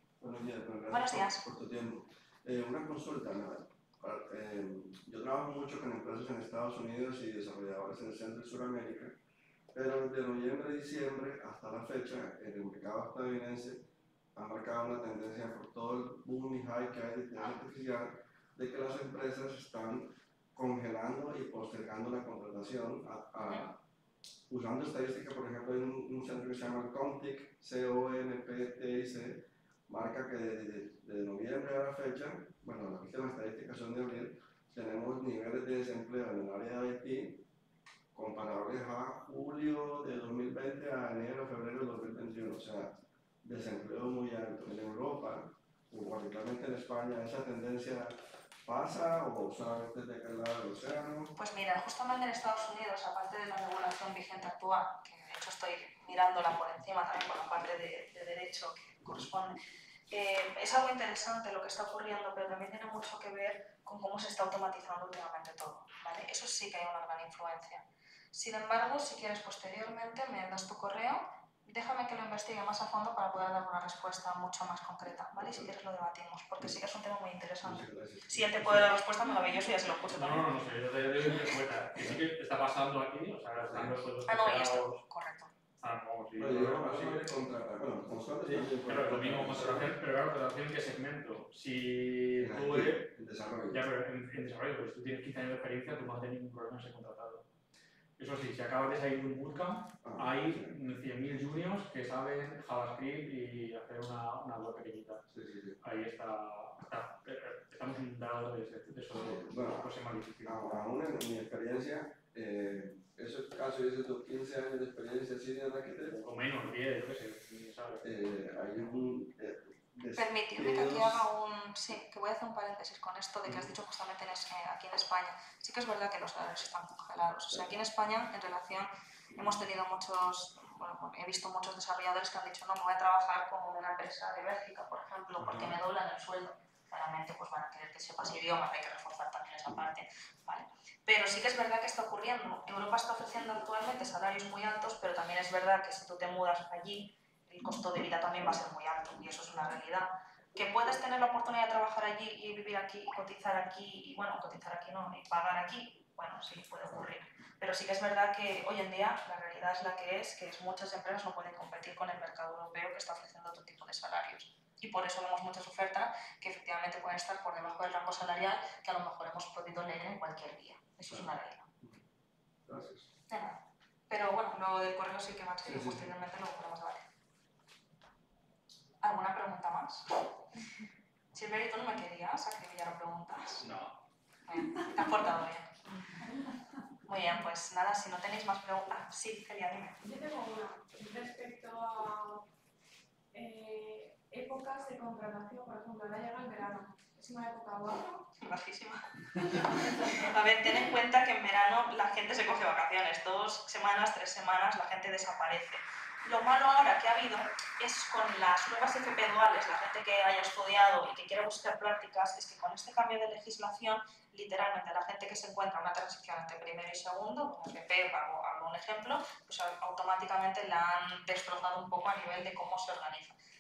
Buenos días, gracias Buenos por- días. por, tu tiempo. Eh, una consulta. Para- eh, yo trabajo mucho con empresas en Estados Unidos y desarrolladores en el Centro y Suramérica, pero desde noviembre a diciembre hasta la fecha, el mercado estadounidense ha marcado una tendencia por todo el boom y hype que hay de inteligencia artificial de que las empresas están congelando y postergando la contratación a- a- usando estadística, por ejemplo, hay un, un centro que se llama COMTIC, C-O-M-P-T-I-C, marca que desde, desde noviembre a la fecha, bueno, las últimas estadísticas son de abril, tenemos niveles de desempleo en el área de Haití comparables a julio de 2020 a enero, febrero de 2021, o sea, desempleo muy alto. En Europa, particularmente en España, esa tendencia pasa o solamente de aquel lado del océano. Pues mira, justamente en Estados Unidos, aparte de la regulación vigente actual, que de hecho estoy mirándola por encima también por la parte de, de derecho que corresponde, Eh, es algo interesante lo que está ocurriendo, pero también tiene mucho que ver con cómo se está automatizando últimamente todo. ¿vale? Eso sí que hay una gran influencia. Sin embargo, si quieres posteriormente, me das tu correo, déjame que lo investigue más a fondo para poder dar una respuesta mucho más concreta, ¿vale? Y si quieres lo debatimos, porque sí que es un tema muy interesante. Si él te puede dar respuesta, maravilloso, ya se lo escucho No, también. no, no sé, yo te doy mi respuesta. Que sí que está pasando aquí, o sea, están los sueldos Ah, no, y esperados, esto, correcto. vamos, y- Oye, yo así me contrata. Bueno, consultas Sí, pero lo mismo contratación, pero claro, contratación que segmento. Si tú eres, en desarrollo. ya, pero en, en desarrollo, pues si tú tienes 15 años de experiencia, tú no vas a tener ningún problema en ser contratado. Eso sí, si acabas de salir de un bootcamp, Ah, hay sí. 100.000 juniors que saben JavaScript y hacer una, una web pequeñita. Sí, sí, sí. Ahí está, está- estamos inundados de, de eso, de Bueno, cosas más difíciles. A- Aún en mi experiencia, eh, esos casos tus 15 años de experiencia senior architect, O menos, 10, yo qué sé, ni sabes. eh, hay un... Eh, Permitidme que aquí haga un... Sí, que voy a hacer un paréntesis con esto de que has dicho justamente en es- eh, aquí en España. Sí que es verdad que los salarios están congelados. O sea, aquí en España, en relación, hemos tenido muchos... Bueno, he visto muchos desarrolladores que han dicho, no, me voy a trabajar con una empresa de Bélgica, por ejemplo, porque me doblan el sueldo. Claramente, pues van a querer que sepas idiomas, hay que reforzar también esa parte, ¿vale? Pero sí que es verdad que está ocurriendo. Europa está ofreciendo actualmente salarios muy altos, pero también es verdad que si tú te mudas allí, el costo de vida también va a ser muy alto y eso es una realidad. Que puedes tener la oportunidad de trabajar allí y vivir aquí y cotizar aquí, y bueno, cotizar aquí no, y pagar aquí, bueno, sí, puede ocurrir. Pero sí que es verdad que hoy en día la realidad es la que es, que es muchas empresas no pueden competir con el mercado europeo que está ofreciendo otro tipo de salarios. Y por eso vemos muchas ofertas que efectivamente pueden estar por debajo del rango salarial que a lo mejor hemos podido leer en cualquier día. Eso es una realidad. Gracias. De nada. Pero bueno, lo del correo sí que a ser Sí, sí. posteriormente lo podemos debatir. ¿Alguna pregunta más? Silveri, ¿tú no me querías acribillar preguntas? No. Bien, te has portado bien. Muy bien, pues nada, si no tenéis más preguntas. Sí, Celia, dime. Yo tengo una respecto a eh, épocas de contratación, por ejemplo, ahora llega el verano. Es una época buena. Bajísima. A ver, ten en cuenta que en verano la gente se coge vacaciones. Dos semanas, tres semanas, la gente desaparece. Lo malo ahora que ha habido es con las nuevas FP duales, la gente que haya estudiado y que quiere buscar prácticas, es que con este cambio de legislación, literalmente la gente que se encuentra en una transición entre primero y segundo, como FP, hago, hago un ejemplo, pues automáticamente la han destrozado un poco a nivel de cómo se organiza.